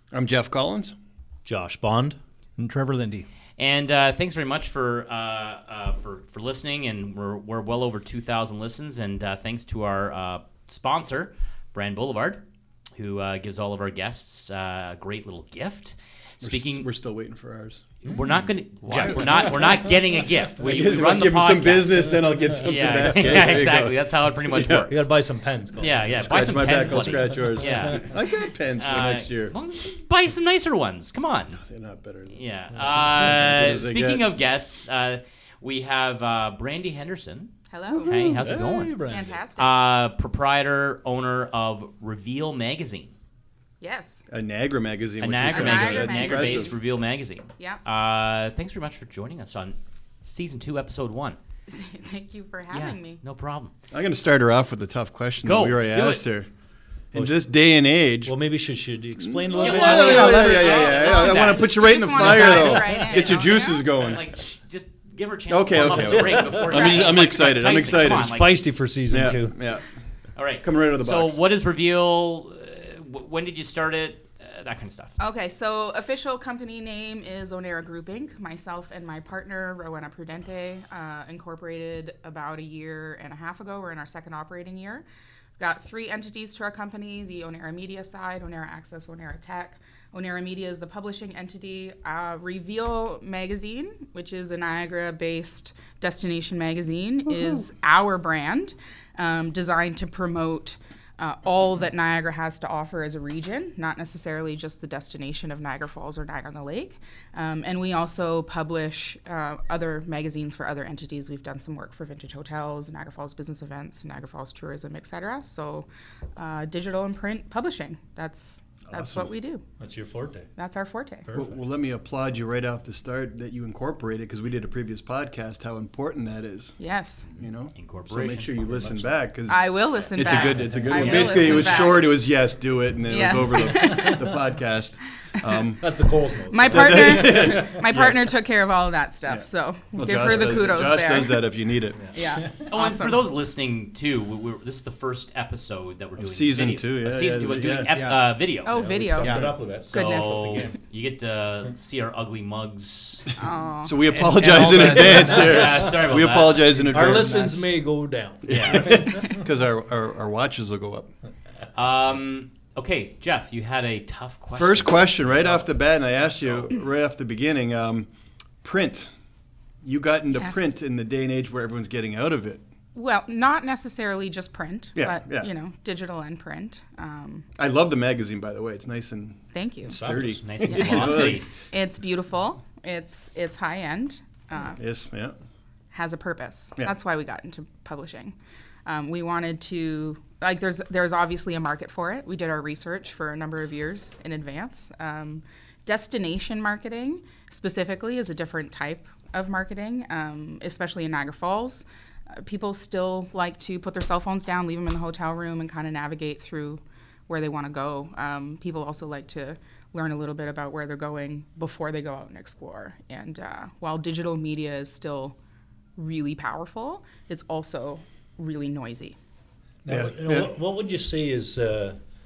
I'm Jeff Collins. Josh Bond. and Trevor Lindy. And uh, thanks very much for uh, uh, for for listening, and we're, we're well over two thousand listens. And uh, thanks to our uh, sponsor, Brand Boulevard, who uh, gives all of our guests uh, a great little gift. Speaking, we're Hmm. still waiting for ours. we're, not going to Jeff. We're not we're not getting a gift. We, we run the give podcast. some business, then I'll get something Yeah, back. yeah, exactly. That's how it pretty much Yeah. You gotta works. buy some pens. Colin. Yeah, yeah. Buy Buy some my pens, back. I'll buddy. scratch yours. Yeah. I got pens for Uh, next year. well, buy some nicer ones. Come on. They're not better. Than Yeah. as Uh, good as they speaking get. of guests, uh, we have uh, Brandy Henderson. Hello. Hey, how's it Hey, going? Brandon. Fantastic. Uh, proprietor, owner of Reveal Magazine, yes. A Niagara magazine. a which we Niagara found. Niagara magazine, That's magazine. Niagara based impressive. Reveal Magazine. Yeah. Uh, thanks very much for joining us on season two, episode one. Thank you for having me. No problem. I'm going to start her off with a tough question Go, that we already do asked it. her. In this day and age. Well, maybe she should explain a yeah, little Mm-hmm. yeah, yeah, yeah, bit. yeah, let her- yeah, yeah, let's yeah. do I want that. to put you right in the Just wanna fire, dive though. right Get in, your you know? juices going. Like, sh- just give her a chance Okay, to warm okay, up the okay. ring before she I'm- gets I'm like excited, Mike I'm Tyson. Come excited. on, It's like- Feisty for season Yeah, two. yeah. All right. Coming right out of the so box. what is Reveal? Uh, wh- when did you start it? Uh, that kind of stuff. Okay, so official company name is Onera Group Inc. Myself and my partner Rowena Prudente uh, incorporated about a year and a half ago. We're in our second operating year. We've got three entities to our company: the Onera Media side, Onera Access, Onera Tech. Onera Media is the publishing entity. Uh, Reveal Magazine, which is a Niagara-based destination magazine, is our brand um, designed to promote uh, all that Niagara has to offer as a region, not necessarily just the destination of Niagara Falls or Niagara on the Lake. Um, and we also publish uh, other magazines for other entities. We've done some work for Vintage Hotels, Niagara Falls Business Events, Niagara Falls Tourism, etc. So, uh, digital and print publishing. That's that's what we do. That's your forte. That's our forte. Well, well, let me applaud you right off the start that you incorporated because we did a previous podcast how important that is. Yes, You know, so Incorporation. make sure you listen back because I will listen. it's back. a good, it's a good. I One. will Basically, it listen was back. short. It was yes, do it, and then Yes. it was over the, the podcast. Um, That's the Coles notes. My partner, my partner took care of all of that stuff. So well, give Josh her the does- kudos Josh there. does that if you need it. Yeah. Oh, and for Awesome. those listening too, we- we're, this is the first episode that we're doing season video. two, yeah, Of season yeah, two, we're yeah, doing ep- yeah. uh, video. Oh, video. Yeah. Yeah. Put up with it. Good. goodness. So you get to see our ugly mugs. Aw. So we apologize in that. advance here. Yeah, sorry about we that. apologize in Our advance listens may go down. because our, our our watches will go up. Um, okay, Jeff, you had a tough question. First question, right off the bat, and I asked you Oh. right off the beginning. Um, print, you got into Yes. print in the day and age where everyone's getting out of it. Well, not necessarily just print, Yeah, but yeah. you know, digital and print. Um, I love the magazine, by the way. It's nice and thank you. sturdy. Nice and Yes. glossy. It's beautiful. It's it's high end. Uh, Yes, yeah. has a purpose. Yeah. That's why we got into publishing. Um, we wanted to like there's there's obviously a market for it. We did our research for a number of years in advance. Um, destination marketing specifically is a different type of marketing, um, especially in Niagara Falls. Uh, people still like to put their cell phones down, leave them in the hotel room, and kind of navigate through where they want to go. Um, people also like to learn a little bit about where they're going before they go out and explore. And uh, while digital media is still really powerful, it's also really noisy. Now, Yeah. what- you know, Yeah. What, what would you say is uh,